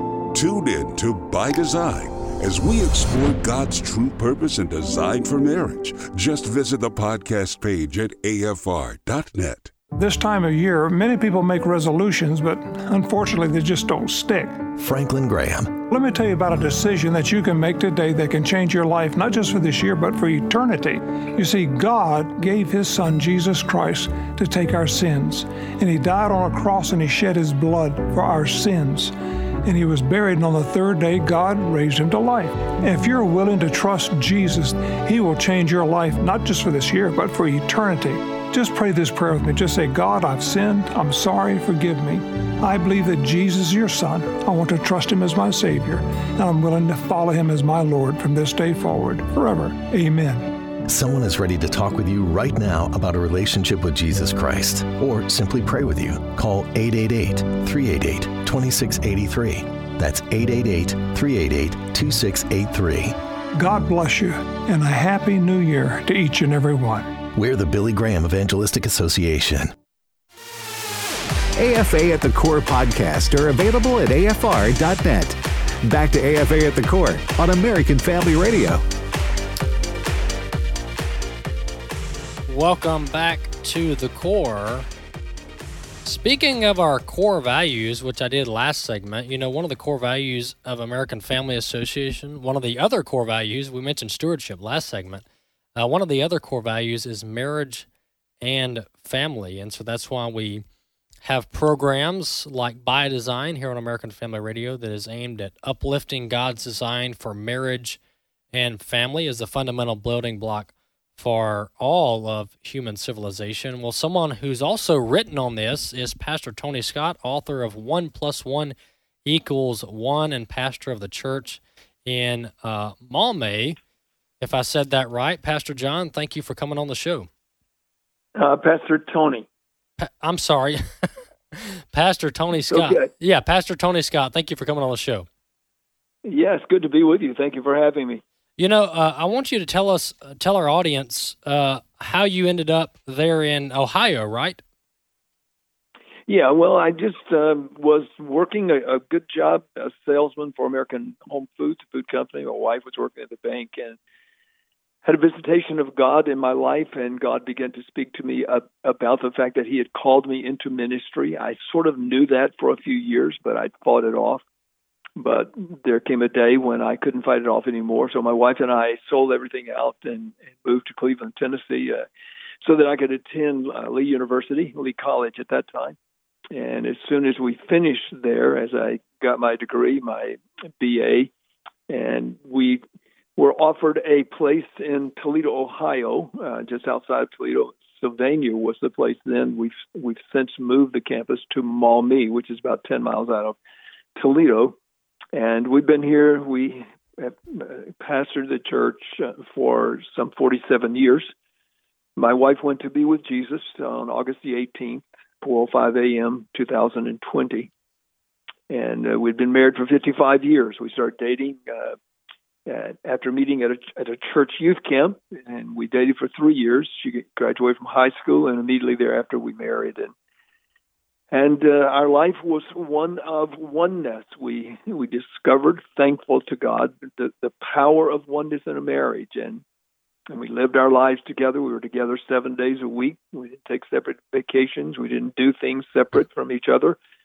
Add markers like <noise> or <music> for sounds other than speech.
Tune in to By Design as we explore God's true purpose and design for marriage. Just visit the podcast page at afr.net. This time of year, many people make resolutions, but unfortunately, they just don't stick. Franklin Graham. Let me tell you about a decision that you can make today that can change your life, not just for this year, but for eternity. You see, God gave His Son, Jesus Christ, to take our sins, and He died on a cross and He shed His blood for our sins. And he was buried, and on the third day, God raised him to life. And if you're willing to trust Jesus, He will change your life, not just for this year, but for eternity. Just pray this prayer with me. Just say, God, I've sinned. I'm sorry. Forgive me. I believe that Jesus is your Son. I want to trust Him as my Savior, and I'm willing to follow Him as my Lord from this day forward, forever. Amen. Someone is ready to talk with you right now about a relationship with Jesus Christ or simply pray with you. Call 888 388 2683. That's 888 388 2683. God bless you, and a Happy New Year to each and every one. We're the Billy Graham Evangelistic Association. AFA at the Core podcast are available at afr.net. Back to AFA at the Core on American Family Radio. Welcome back to the core. Speaking of our core values, which I did last segment, you know, one of the core values of American Family Association, one of the other core values, we mentioned stewardship last segment. Uh, one of the other core values is marriage and family. And so that's why we have programs like By Design here on American Family Radio that is aimed at uplifting God's design for marriage and family as the fundamental building block for all of human civilization. Well, someone who's also written on this is Pastor Tony Scott, author of One Plus One Equals One and pastor of the church in uh. If I said that right, Pastor John, thank you for coming on the show. Uh, Pastor Tony. Pa- I'm sorry. <laughs> Pastor Tony Scott. Okay. Yeah, Pastor Tony Scott, thank you for coming on the show. Yes, good to be with you. Thank you for having me. You know, uh, I want you to tell us, uh, tell our audience uh, how you ended up there in Ohio, right? Yeah, well, I just uh, was working a, a good job, a salesman for American Home Foods, a food company. My wife was working at the bank and had a visitation of God in my life, and God began to speak to me about the fact that He had called me into ministry. I sort of knew that for a few years, but I'd fought it off. But there came a day when I couldn't fight it off anymore. So my wife and I sold everything out and, and moved to Cleveland, Tennessee, uh, so that I could attend uh, Lee University, Lee College at that time. And as soon as we finished there, as I got my degree, my BA, and we were offered a place in Toledo, Ohio, uh, just outside of Toledo, Sylvania was the place then. We've we've since moved the campus to Maumee, which is about 10 miles out of Toledo, and we've been here. We have uh, pastored the church uh, for some 47 years. My wife went to be with Jesus on August the 18th, 4:05 a.m. 2020, and uh, we'd been married for 55 years. We started dating uh, at, after meeting at a, at a church youth camp, and we dated for three years. She graduated from high school, and immediately thereafter we married. And and uh, our life was one of oneness. We we discovered, thankful to God, the the power of oneness in a marriage, and and we lived our lives together. We were together seven days a week. We didn't take separate vacations. We didn't do things separate from each other.